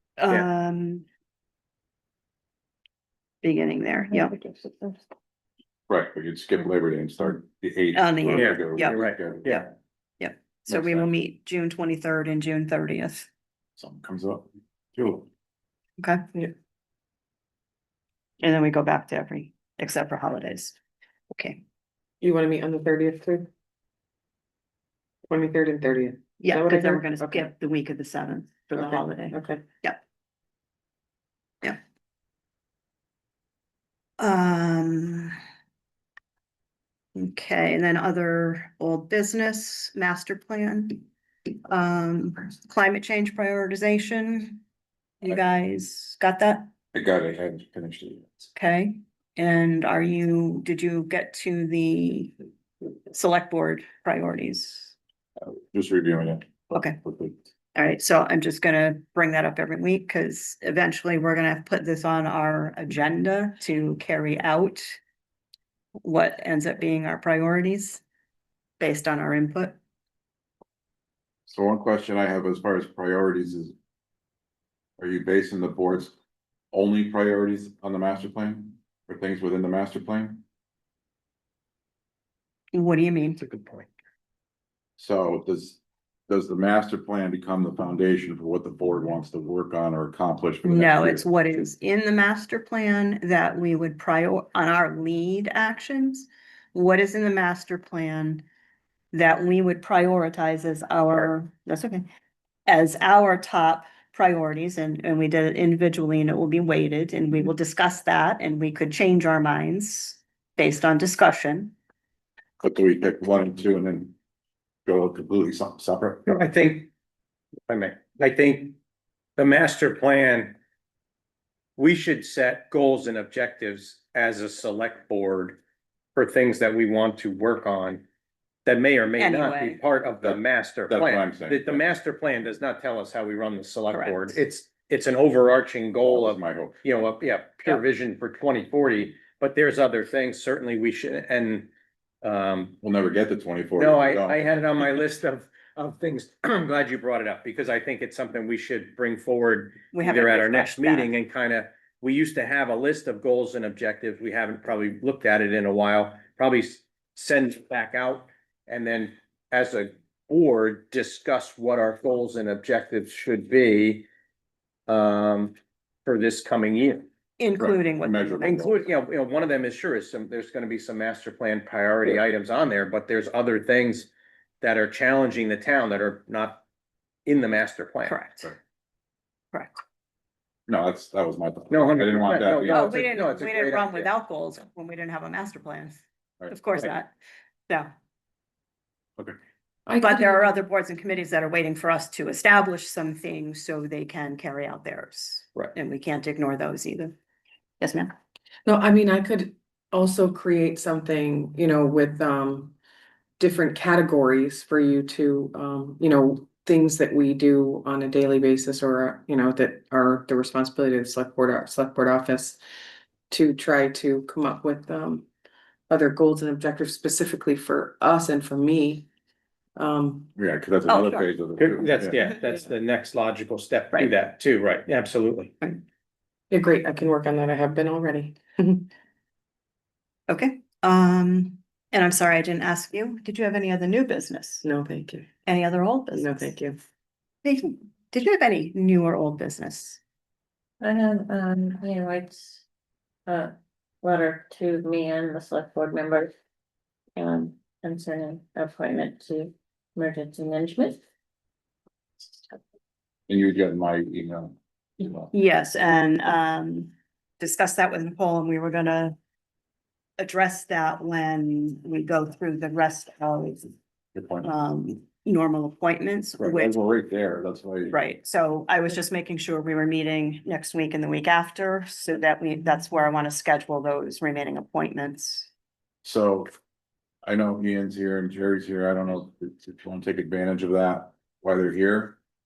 Yeah. Um. Beginning there, yeah. Right, we could skip Labor Day and start the eighth. On the eighth, Go- yeah. go- Right, go. yeah. So Makes we will sense. meet June twenty-third and June thirtieth, Something comes up. Cool. okay? Yeah. And then we go back to every, except for holidays. Okay, You wanna meet on the thirtieth too? Twenty-third and thirtieth, yeah, that what I because then we're heard? gonna Okay. skip the week of the seventh for the Okay. holiday. okay. Um. Okay, and then other old business, master plan, um, climate change prioritization. You Okay. guys got that? I got it, I hadn't finished it. yet. Okay, and are you, did you get to the select board priorities? Uh, Just reviewing it. Okay. Quickly. All right, so I'm just gonna bring that up every week, because eventually we're gonna have to put this on our agenda to carry out. What ends up being our priorities based on our input. So one question I have as far as priorities is. Are you basing the board's only priorities on the master plan or things within the master plan? What do you mean? That's a good point. So does, does the master plan become the foundation for what the board wants to work on or accomplish? for the next No, year? it's what is in the master plan that we would prior, on our lead actions. What is in the master plan that we would prioritize as our, that's okay, as our top priorities and, and we did it individually and it will be weighted and we will discuss that and we could change our minds based on discussion. But do we pick one and two and then go completely something separate? No, I think, if I may, I think the master plan. We should set goals and objectives as a select board for things that we want to work on. That may or may not be Anyway. part of the master That's what plan. I'm saying. The, the master plan does not tell us how we run the select board. Correct. It's, it's an overarching goal That of was my hope. you know, a- yeah, pure vision for twenty forty, but there's other things certainly we should, and um, We'll never get to twenty-four. no, if we don't. I, I had it on my list of, of things. I'm glad you brought it up because I think it's something we should bring forward We haven't either at our next discussed that. meeting and kind of, we used to have a list of goals and objectives. We haven't probably looked at it in a while. Probably s- send it back out and then as a board, discuss what our goals and objectives should be um, for this coming year. Including what. Measurable. Include, you know, you know, one of them is sure is some, there's gonna be some master plan priority items on there, but there's other things that are challenging the town that are not in the master plan. Correct. Correct. No, that's, that was my. thought. No, I hundred didn't want percent. No, that. yeah. Oh, no, it's we a- no, didn't, it's a we didn't great run idea. without goals when we didn't have a master plan. Right. Of course Right. not. No. I But could- there are other boards and committees that are waiting for us to establish some things so they can carry out theirs. Right. And we can't ignore those either. Yes, ma'am. No, I mean, I could also create something, you know, with um different categories for you to um, you know, things that we do on a daily basis or, you know, that are the responsibility of the select board, our select board office to try to come up with um other goals and objectives specifically for us and for me. Um, Yeah, cause that's Oh, another sure. phase of it. too. Good, That's, yeah, that's the next logical step to Right. that too, right? Absolutely. yeah, great, I can work on that. I have been already. Okay, um, and I'm sorry, I didn't ask you. Did you have any other new business? No, thank you. Any other old business? No, thank you. Nathan, Did you have any new or old business? I have, um, you know, it's a letter to me and the select board members. Um, concerning appointment to emergency management. And you get my email. Email. Yes, and um discussed that with Nicole and we were gonna address that when we go through the rest of Good point. Uh, um normal appointments, Right, which, those were right there, that's why. right, so I was just making sure we were meeting next week and the week after, so that we, that's where I wanna schedule those remaining appointments. So I know Ian's here and Jerry's here. I don't know if if you want to take advantage of that while they're here.